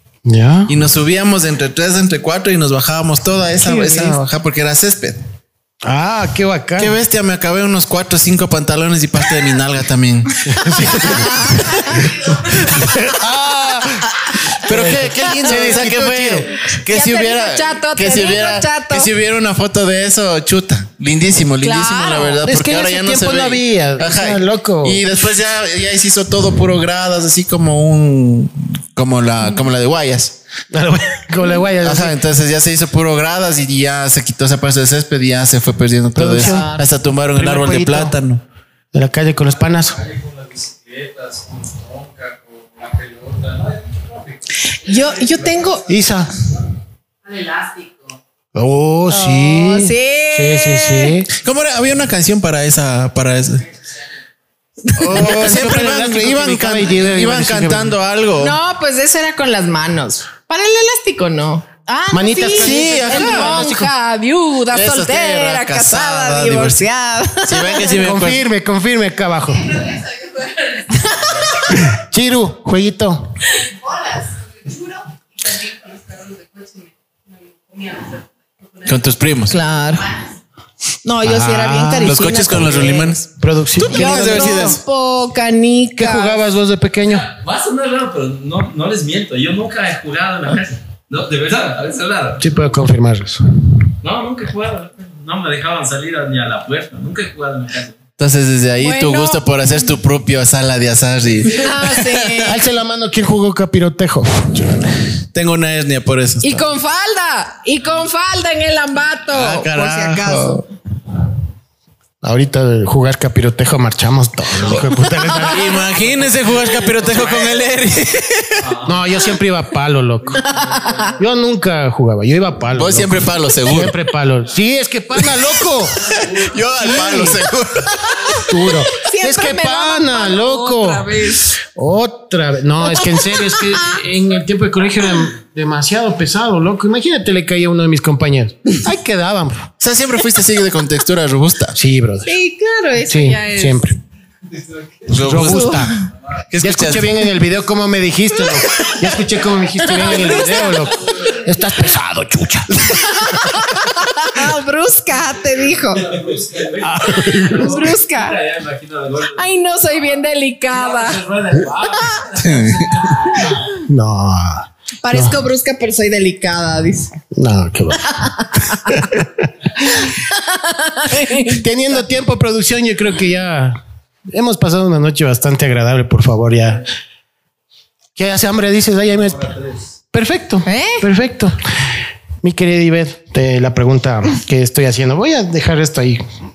¿Ya? Y nos subíamos de entre tres, entre cuatro y nos bajábamos toda esa, Qué esa bien. bajada porque era césped. Ah, qué bacán. Qué bestia, me acabé unos cuatro o cinco pantalones y parte de mi nalga también. Ah, pero qué, qué lindo, o sea, que fue que Ya si te hubiera digo chato, que te si digo hubiera chato. que si hubiera una foto de eso, chuta, lindísimo, lindísimo la Claro. verdad, Es porque que en ahora ese ya no se tiempo ve. no había, o sea, loco. Y después ya ya se hizo todo puro gradas, así como un como la como la de Guayas. Como la guaya. Ajá, entonces ya se hizo puro gradas y ya se quitó esa parte de césped y ya se fue perdiendo todo eso. Producción. Hasta tumbaron Primer el árbol jueguito. de plátano. De la calle con los panas. Con las bicicletas, con bronca, con la pelota. No, hay mucho tráfico. Yo, yo tengo. Isa. Con elástico. Oh, sí. Oh, sí. Sí, sí, sí. Oh. ¿Cómo era? Había una canción para esa, para esa. Oh, siempre iban, con el elástico iban que ubicaba can- y llegaba y iban decía, cantando algo. No, pues eso era con las manos. Para el elástico, no. Ah, Manitas sí, calientes, el ajá. monja, viuda, Eso, soltera, tierra, casada, casada, divorciada. Si ven que si me acuerdo. Confirme, confirme acá abajo. Chiru, jueguito. Bolas, churo. Y también con los carros de coche me, me comían. Con tus primos. Claro. No, yo sí era bien Ah, caricina. Los coches con los también. rolimanes. Producción. ¿Qué Yo tenías de haber sido eso? topo, canica. ¿Qué jugabas vos de pequeño? Va a sonar raro, pero no, no les miento. Yo nunca he jugado en la calle. No, de verdad, a veces nada. Sí, puedo confirmar eso. No, nunca he jugado. No me dejaban salir a- ni a la puerta. Nunca he jugado en la calle. Entonces desde ahí tu Bueno. gusto por hacer tu propio sala de azar y Ah, sí. Alce la mano, ¿quién jugó capirotejo? tengo una etnia por eso. Y con falda, y con falda en el ambato, Ah, por si carajo. acaso. Ahorita de jugar capirotejo marchamos todos. hijo de puta. Imagínense jugar capirotejo con el Eri. No, yo siempre iba a palo, loco. Yo nunca jugaba, yo iba a palo. Vos loco. siempre palo, seguro. Siempre palo. Sí, es que pana, loco. Yo al palo, seguro. Duro. Siempre es que me daban pana, palo loco. otra vez. Otra vez. No, es que en serio, es que en el tiempo de colegio era demasiado pesado, loco. Imagínate, le caía a uno de mis compañeros. Ahí quedaban. bro. O sea, siempre fuiste así de contextura robusta. Sí, brother. Sí, claro, eso Sí, ya es. siempre. Robusta. ¿Qué Ya escuchas? escuché bien en el video cómo me dijiste, loco. Ya escuché cómo me dijiste bien en el video, loco. Estás pesado, chucha. Ah, brusca, te dijo. brusca. Ya imagino el gol. Ay, no soy bien delicada. No, Parezco brusca, pero soy delicada, dice. no, qué va. Teniendo tiempo, producción, yo creo que ya hemos pasado una noche bastante agradable. Por favor, ya. ¿Qué hace hambre? Dices, ay, ay, me- Perfecto, ¿Eh? perfecto. Mi querida Ivette, te la pregunta que estoy haciendo. Voy a dejar esto ahí.